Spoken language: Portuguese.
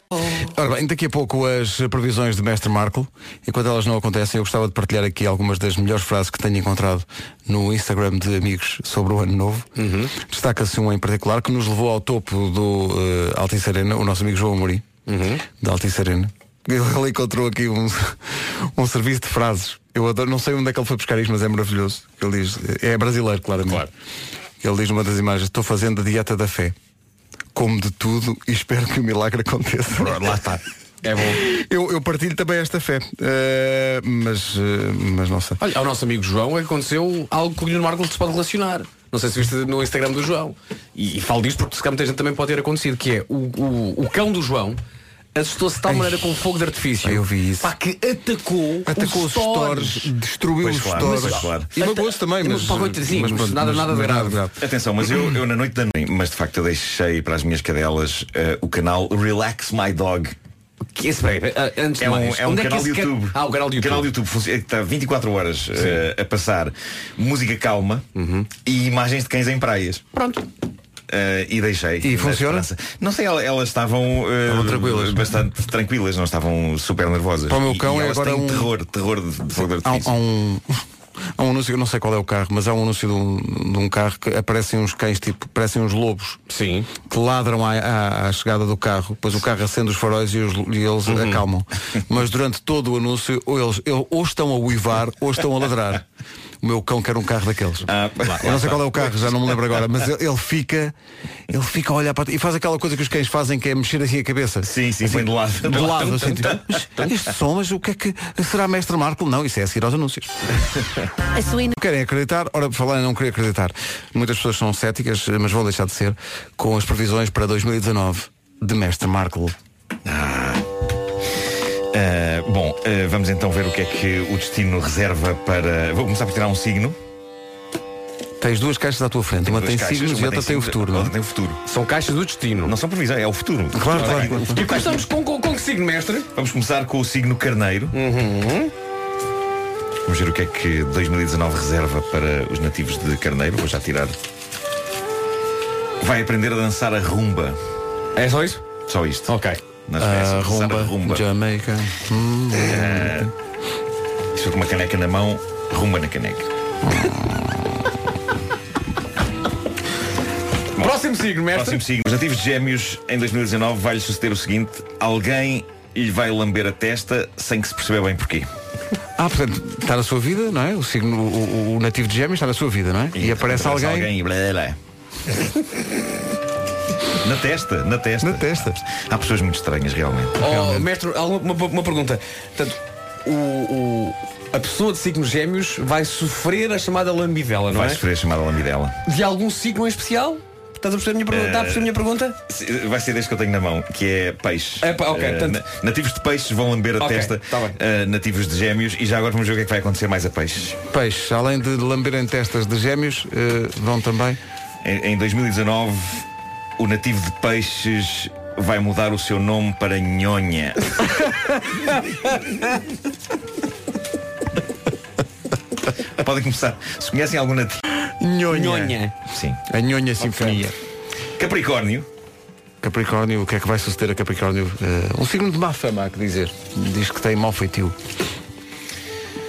Ora bem, daqui a pouco as previsões de Mestre Marco. Enquanto elas não acontecem, eu gostava de partilhar aqui algumas das melhores frases que tenho encontrado no Instagram de amigos sobre o Ano Novo. Destaca-se um em particular que nos levou ao topo do eh, Altice Arena, o nosso amigo João Amorim, da Altice Arena. Ele encontrou aqui um, um serviço de frases. Eu adoro, não sei onde é que ele foi buscar isto, mas é maravilhoso. Ele diz, é brasileiro, claramente. Ele diz numa das imagens, estou fazendo a dieta da fé. Como de tudo e espero que o milagre aconteça. Lá está. É bom. Eu, eu partilho também esta fé, eh, mas, eh, mas não sei. Olha, ao nosso amigo João é que aconteceu algo que o Nuno Marco se pode relacionar. Não sei se viste no Instagram do João. E, e falo disto porque se calhar muita gente também pode ter acontecido, que é o, o, o cão do João assustou-se de tal maneira com o fogo de artifício. eu vi isso. Pá, que atacou, Atacou os os stores. stores, destruiu Pois os claro, stores. pois claro. E magoou-se também, E mas. magoou coitadinhos, mas pronto, nada- mas- é nada de grave. Atenção, mas eu, eu na noite da noite, mas de facto eu deixei para as minhas cadelas eh, o canal Relax My Dog. Que esse, peraí, ah, eh, antes É de um, mais, é um onde canal é de que esse YouTube. Can... Ah, o canal de YouTube. Canal de YouTube funci- está 24 horas eh, a passar música calma Uhum. e imagens de cães em praias. Pronto. Eh, e deixei. E Na funciona? esperança. Não sei, el- elas estavam, eh, Estavam tranquilas. bastante tranquilas, não estavam super nervosas. Para o meu E- cão e é elas agora têm um- terror, terror de, de fogo de Há, artifício. há um. Há um anúncio, eu não sei qual é o carro, mas há um anúncio de um, de um carro que aparecem uns cães, tipo, parecem uns lobos Sim. que ladram à, à- à chegada do carro, depois o carro acende os faróis e, os- e eles Uhum. acalmam. Mas durante todo o anúncio, ou eles eu- ou estão a uivar ou estão a ladrar. O meu cão quer um carro daqueles. Ah, pá, eu não sei lá qual é o carro, já não me lembro agora, mas ele, ele fica, ele fica a olhar para e faz aquela coisa que os cães fazem, que é mexer assim a cabeça. Sim, sim, põe de lado. De lado, assim, tipo, "Mas este som, mas o que é que será mestre Marco? Não, isso é a seguir aos anúncios. A sua in- Querem acreditar? Ora, por falar em não querer acreditar, muitas pessoas são céticas, mas vão deixar de ser, com as previsões para 2019 de Mestre Marco. Ah, bom, ah, vamos então ver o que é que o destino reserva para. Vou começar por tirar um signo. Tens duas caixas à tua frente, uma Duas tem caixas, signos e uma outra tem o signos, futuro, não outra é? tem o futuro. São caixas do destino. Não são previsões, é o futuro. Claro, Ora bem, claro. o futuro E está aqui. começamos com, com, com que signo, mestre? Vamos começar com o signo carneiro. Uhum. Vamos ver o que é que 2019 reserva para os nativos de carneiro. Vou já tirar. Vai aprender a dançar a rumba. É só isso? Só isto. Ok. Nas Ah, festas, dançar rumba, a rumba. Jamaica. Hum. Isto é com uma caneca na mão, rumba na caneca. Próximo signo, mestre. Próximo signo. Os nativos de gêmeos em 2019 vai-lhe suceder o seguinte. Alguém lhe vai lamber a testa sem que se perceba bem porquê. Ah, portanto, está na sua vida, não é? O signo, o, o- o nativo de gêmeos está na sua vida, não é? E, aparece, alguém, e blá, blá. Na testa, na testa. na testa. Há pessoas muito estranhas realmente. Oh, mestre, há uma, uma- uma pergunta. Portanto, o, o- a pessoa de signos gêmeos vai sofrer a chamada lambidela, não Vai é? sofrer a chamada lambidela. De algum signo em especial? Estás a perceber a minha pergunta? Está a Eh, perceber a minha pergunta? Se- Vai ser este que eu tenho na mão, que é peixe. É pa- ok, Eh, portanto- na- nativos de peixes vão lamber a Ok, testa. tá bem. eh, nativos de gêmeos. E já agora vamos ver o que é que vai acontecer mais a peixes. Peixe, além de lamberem testas de gêmeos, eh, vão também. Em, em 2019, o nativo de peixes vai mudar o seu nome para Nhonha. Podem começar. Se conhecem algum nativo. Nhonha. Nhonha. Sim. A Nhonha Sinfonia. Capricórnio. Capricórnio, o que é que vai suceder a Capricórnio? Eh, um signo de má fama, há que dizer. Diz que tem mau feitio.